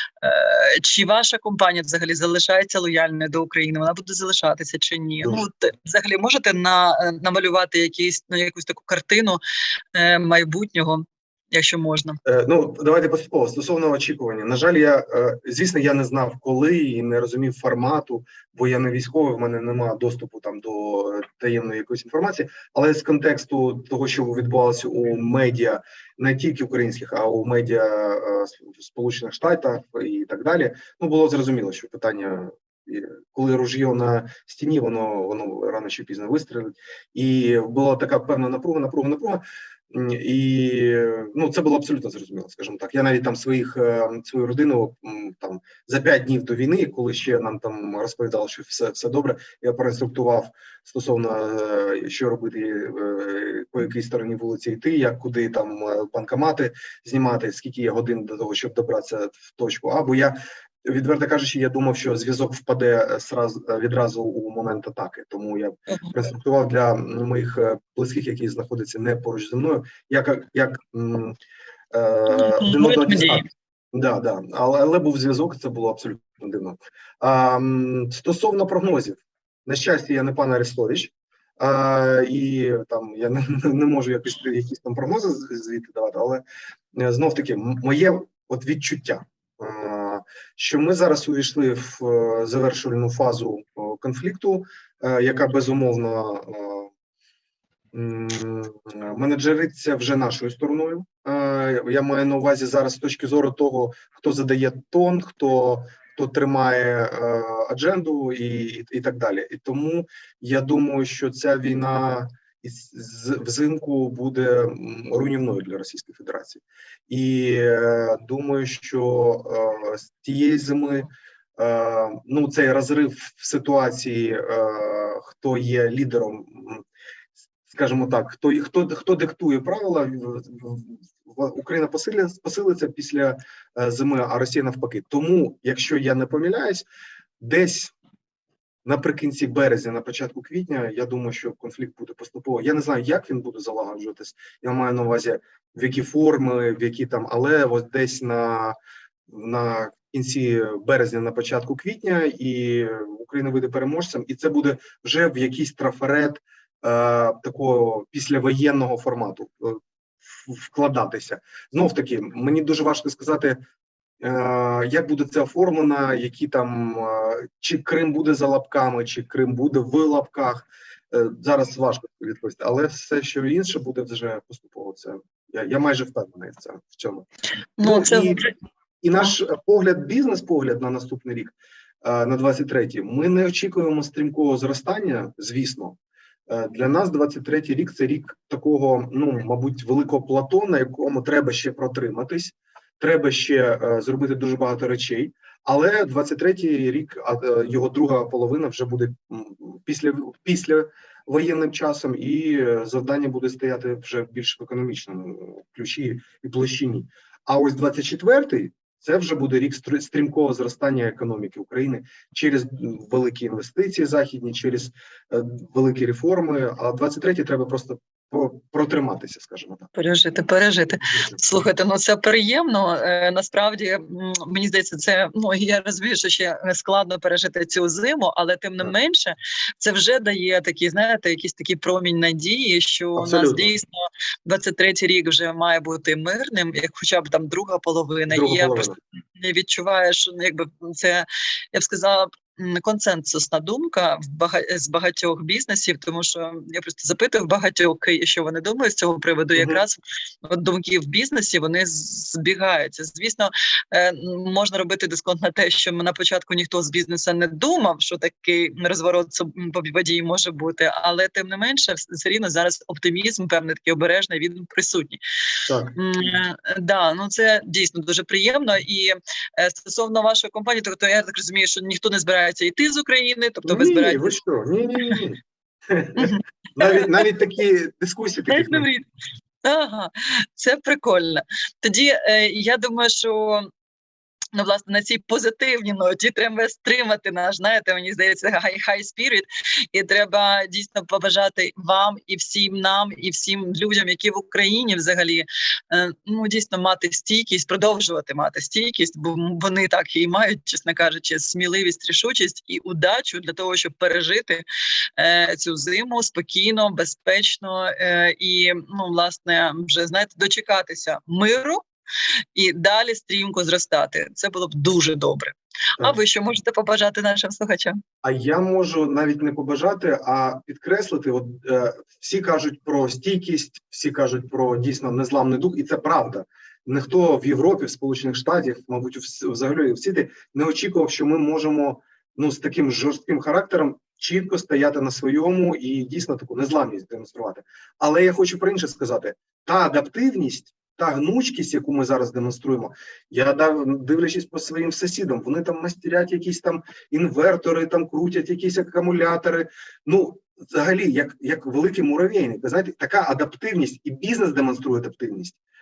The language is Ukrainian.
е, чи ваша компанія взагалі залишається лояльною до України? Вона буде залишатися чи ні? Дуже. Ну от, взагалі можете на, намалювати якийсь ну, якусь таку картину е, майбутнього, якщо можна. Е, Ну, давайте поступово стосовно очікування. На жаль, я е, звісно, я не знав, коли і не розумів формату, бо я не військовий, в мене немає доступу там до е, таємної якоїсь інформації. Але з контексту того, що відбувалося у медіа, не тільки українських, а у медіа е, Сполучених Штатах і так далі, ну було зрозуміло, що питання. Коли ружьє на стіні, воно воно рано чи пізно вистрілить, і була така певна напруга, напруга, напруга. І ну це було абсолютно зрозуміло, скажімо так. Я навіть там своїх е, свою родину там за п'ять днів до війни, коли ще нам там розповідали, що все все добре. Я проінструктував стосовно е, що робити, е, по якій стороні вулиці йти, як куди там банкомати знімати, скільки є годин до того, щоб добратися в точку. А бо я відверто кажучи, я думав, що зв'язок впаде е, сраз е, відразу у момент атаки, тому я проінструктував для моїх е, близьких, які знаходяться не поруч зі мною, як як м, е, один одного дістати. Да, да. Але, але був зв'язок, це було абсолютно дивно. А, стосовно прогнозів, на щастя, я не пан Арестович, а, і там я не, не можу якісь, якісь там прогнози звідти давати, але знов таки моє от відчуття. Що ми зараз увійшли в е, завершувальну фазу е, конфлікту, е, яка безумовно менеджериться вже нашою стороною. Я маю на увазі зараз з точки зору того, хто задає тон, хто хто тримає адженду і, і так далі. І тому я думаю, що ця війна взимку буде руйнівною для Російської Федерації. І е, думаю, що е, з тієї зими е, ну цей розрив в ситуації, хто є лідером, скажімо так, хто хто хто диктує правила, Україна посилиться, посилиться після зими, а Росія навпаки. Тому, якщо я не помиляюсь, десь наприкінці березня, на початку квітня, я думаю, що конфлікт буде поступово. Я не знаю, як він буде залагоджуватись. Я маю на увазі в які форми, в які там, але ось десь на, на кінці березня, на початку квітня, і Україна вийде переможцем, і це буде вже в якийсь трафарет е, такого післявоєнного формату е, вкладатися. Знов таки, мені дуже важко сказати. Е, Як буде це оформлено, які там е, чи Крим буде за лапками, чи Крим буде в лапках. Е, Зараз важко відповісти, але все, що інше буде вже поступово. Це я, я майже впевнений в цьому в цьому. Ну, Ну, це і- І наш погляд, бізнес-погляд на наступний рік, на 23-й, ми не очікуємо стрімкого зростання, звісно. Для нас 23-й рік це рік такого, ну мабуть, великого плато, на якому треба ще протриматись, треба ще е, зробити дуже багато речей. Але 23-й рік, а е, його друга половина вже буде після після воєнним часом, і е, завдання буде стояти вже більш в економічному ключі і площині. А ось 24-й це вже буде рік стрімкого зростання економіки України через великі інвестиції західні, через великі реформи. А 23-й треба просто про- протриматися, скажімо так. пережити, пережити. Слухайте, ну це приємно. Е, насправді мені здається, це ну я розумію, що ще складно пережити цю зиму, але тим не менше, це вже дає такі, знаєте, якийсь такий промінь надії, що у нас дійсно 23-й рік вже має бути мирним, як хоча б там друга половина. Друга і я половина. просто не відчуваю, що ну, якби це я б сказала. Консенсусна думка в бага- з багатьох бізнесів, тому що я просто запитую багатьох, що вони думають з цього приводу. Мгм. Якраз думки в бізнесі вони збігаються. Звісно, е, можна робити дисконт на те, що на початку ніхто з бізнесу не думав, що такий розворот соб- по події може бути, але тим не менше, все рівно зараз оптимізм, певний такий обережний, він присутній. Так. Е, Да, ну це дійсно дуже приємно. І е, стосовно вашої компанії, тобто я так розумію, що ніхто не збирається йти з України, тобто ви ні, ви що? Ні, ні, ні. Навіть навіть такі дискусії таких. Ага, це прикольно. Тоді е, я думаю, що ну, власне, на цій позитивній ноті треба стримати наш, знаєте, мені здається, high, high spirit, і треба дійсно побажати вам і всім нам, і всім людям, які в Україні взагалі е, ну дійсно мати стійкість, продовжувати мати стійкість, бо вони так і мають, чесно кажучи, сміливість, рішучість і удачу для того, щоб пережити е, цю зиму спокійно, безпечно е, і ну, власне, вже знаєте, дочекатися миру. І далі стрімко зростати. Це було б дуже добре. А ви що можете побажати нашим слухачам? А я можу навіть не побажати, а підкреслити. От е, всі кажуть про стійкість, всі кажуть про дійсно незламний дух, і це правда. Ніхто в Європі, в Сполучених Штатах, мабуть, взагалі в світі не очікував, що ми можемо ну з таким жорстким характером чітко стояти на своєму і дійсно таку незламність демонструвати. Але я хочу про інше сказати: та адаптивність. Та гнучкість, яку ми зараз демонструємо, я дав дивлячись по своїм сусідам, вони там мастерять якісь там інвертори, там крутять якісь акумулятори. Ну, взагалі, як, як великий муравейник. Знаєте, така адаптивність, і бізнес демонструє адаптивність.